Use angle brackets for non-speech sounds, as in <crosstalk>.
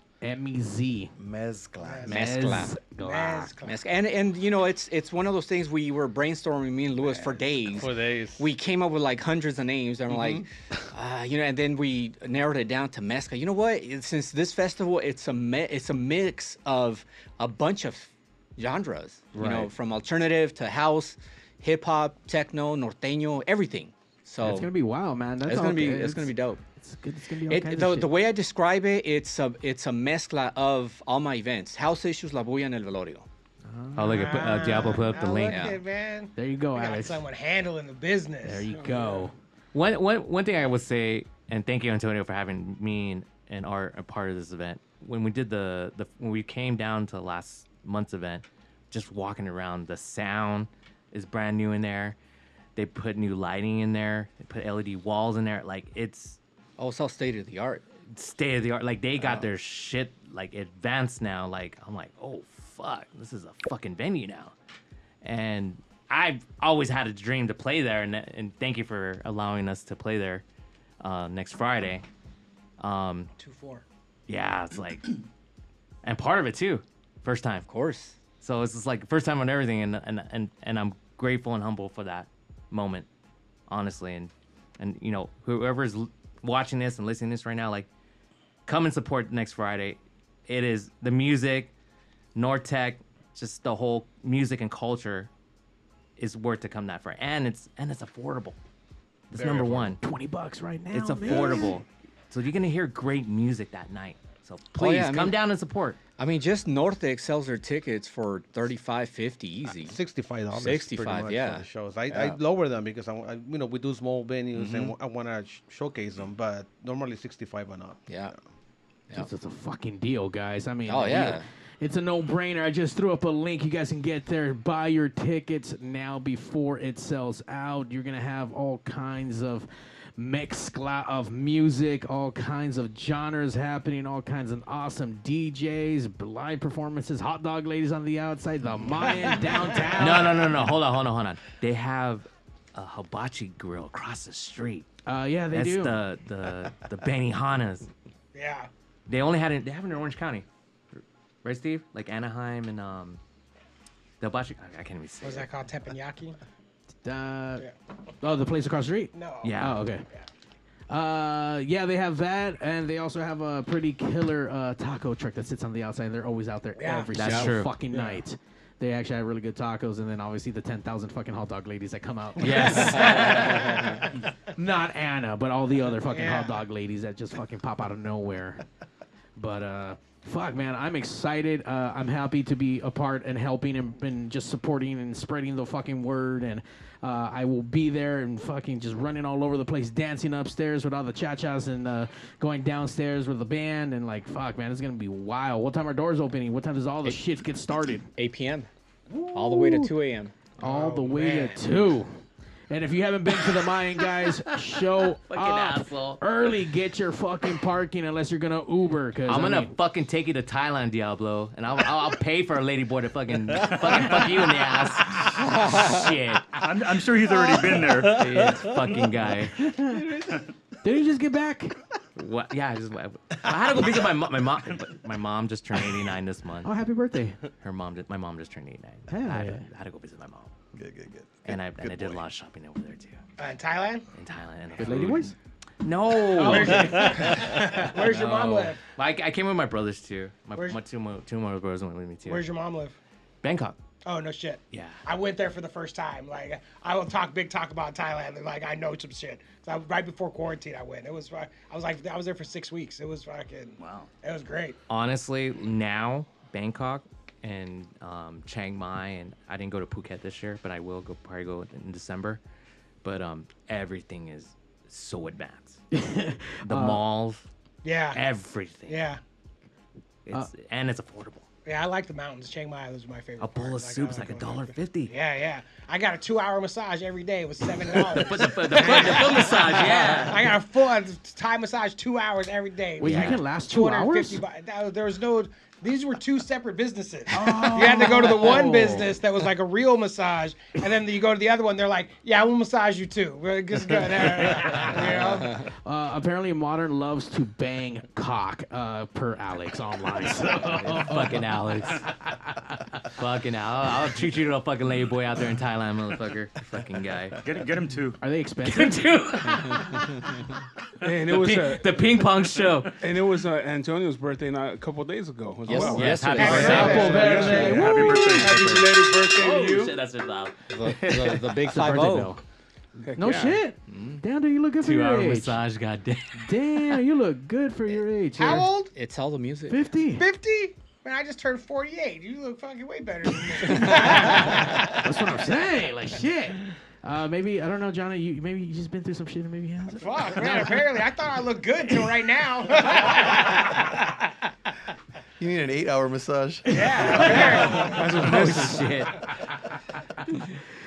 M E Z. Mezcla. Mezcla. Mezcla. Mezcla. And and you know it's it's one of those things we were brainstorming me and Lewis for days. For days. We came up with like hundreds of names and we're like, uh, you know, and then we narrowed it down to Mezcla. You know what? It- Since this festival, it's a me- it's a mix of a bunch of genres. You know, from alternative to house, hip hop, techno, norteño, everything. So It's gonna be wow, man. That's it's gonna all- be it's gonna be dope. It's good. It's gonna be all It, kinds the, of shit. the way I describe it, it's a it's a mezcla of all my events. House issues, La Bulla, and El Velorio. Oh, look at uh, Diablo put up the Now link. look Yeah. at, man. There you go, We got Alex. someone handling the business. There you go. One, one, one thing I would say, and thank you, Antonio, for having me and, and Art a part of this event. When we did the, the when we came down to last month's event, just walking around, the sound is brand new in there. They put new lighting in there. They put LED walls in there. Like it's Oh, it's all state of the art. state of the art. Like they got their shit like advanced now. Like I'm like, oh fuck, this is a fucking venue now. And I've always had a dream to play there, and, and thank you for allowing us to play there uh, next Friday. Um, Two four. yeah, it's like, <clears throat> and part of it too, first time. Of course. So it's just like first time on everything, and and and, and I'm grateful and humble for that moment, honestly. And and you know whoever's l- watching this and listening to this right now, like, come and support next Friday. It is the music, Nortec, just the whole music and culture is worth to come that far, and it's and it's affordable. It's Very number affordable. one. 20 bucks right now. It's man. affordable, so you're gonna hear great music that night. So please Oh, yeah, come mean- down and support. I mean, just Nortec sells their tickets for 35 50 easy. Sixty-five dollars. 65, yeah. For the shows. I, I lower them because I, I, you know, we do small venues and Mhm. wa- I want to sh- showcase them, but normally sixty-five and up. Yeah. It's, it's a fucking deal, guys. I mean, Oh, you- yeah. It's a no-brainer. I just threw up a link. You guys can get there. Buy your tickets now before it sells out. You're gonna have all kinds of mix gla- of music, all kinds of genres happening, all kinds of awesome DJs, live performances, hot dog ladies on the outside, the <laughs> Mayan downtown. No, no, no, no. Hold on, hold on, hold on. They have a hibachi grill across the street. Uh, yeah, they That's do. the the the Benihana's. Yeah. They only had it. They have it in Orange County, right, Steve? Like Anaheim and um, the hibachi. I, I can't even say. What's it. that called? Teppanyaki. Uh, Oh, the place across the street. No. Yeah. Oh, okay. Uh, yeah, they have that, and they also have a pretty killer uh, taco truck that sits on the outside. and They're always out there Yeah. every That's single true. fucking night. They actually have really good tacos, and then obviously the ten thousand fucking hot dog ladies that come out. Yes. <laughs> Not Anna, but all the other fucking Yeah. hot dog ladies that just fucking pop out of nowhere. But uh, fuck, man, I'm excited. Uh, I'm happy to be a part and helping and, and just supporting and spreading the fucking word. And uh, I will be there and fucking just running all over the place, dancing upstairs with all the cha-chas and uh, going downstairs with the band. And like, fuck, man, it's gonna be wild. What time are doors opening? What time does all the shit get started? 8 p.m. All the way to 2 a.m. all the way man. to two. And if you haven't been to the Mayan guys, show <laughs> Fucking up asshole. early. Get your fucking parking unless you're gonna Uber. Cause I'm I gonna mean, fucking take you to Thailand, Diablo, and I'll I'll, I'll pay for a ladyboy to fucking fucking fuck you in the ass. <laughs> Shit, I'm, I'm sure he's already been there. <laughs> this fucking guy. did you just get back? What? Yeah, I just I had to go visit my mom. My mom, my mom just turned 89 this month. Oh, happy birthday! Her mom, did, my mom just turned 89. Hell I, had to. I had to go visit my mom, Good, good, good. And I and Good I did a lot of shopping over there too Uh, in Thailand. in Thailand. And the Good lady boys. No. <laughs> Where's your, <laughs> where's your mom No. live? I, I came with my brothers too. My, Where's- my two more two more brothers went with me too. Where's your mom live? Bangkok? Oh no shit. Yeah. I went there for the first time. Like I will talk big talk about Thailand. and, Like I know some shit. 'Cause I, right before quarantine, I went. It was. I was like I was there for six weeks. It was fucking. Wow. It was great. honestly, now Bangkok and um, Chiang Mai, and I didn't go to Phuket this year, but I will go probably go in December. But um, everything is so advanced. <laughs> the malls, Yeah. everything. Yeah. It's and it's affordable. Yeah, I like the mountains. Chiang Mai was my favorite. A bowl part. of Like, I soup's like a dollar fifty. Yeah, yeah. I got a two-hour massage every day. It was seven <laughs> dollars. But the, the, the, the foot massage, yeah. <laughs> I got a full Thai massage two hours every day. It Wait, was you can last two 250 hours? bu- that There was no. These were two separate businesses. <laughs> You had to go to the one business that was like a real massage, and then you go to the other one. They're like, "Yeah, we'll massage you too." We're just good. <laughs> you know? Uh, apparently, modern loves to bang cock uh, per Alex online. So. <laughs> fucking Alex. fucking Alex. I'll treat you to a fucking lady boy out there in Thailand, motherfucker. Fucking guy. Get, get him too. Are they expensive? <laughs> And it The, was ping, uh, the ping pong show. <laughs> and it was uh, Antonio's birthday not a couple days ago as Yes, well. yes, happy it is. birthday. Happy birthday. Happy birthday. Happy belated birthday Oh, to you. shit, that's it loud. The, the, the big It's a 5 birthday bill. Heck No yeah. shit. Damn, do you look good for your age. Two your hour age? massage, goddamn. <laughs> Damn, you look good for your age. How here. old? It's all the music. Fifty. Fifty. Man, I just turned forty-eight. You look fucking way better than me. That's what I'm saying. Like shit. Uh, maybe I don't know, Johnny. You maybe you just been through some shit, and maybe he has. Fuck, man. Apparently, I thought I looked good till right now. <laughs> You need an eight-hour massage. yeah. <laughs> Oh, shit. <laughs>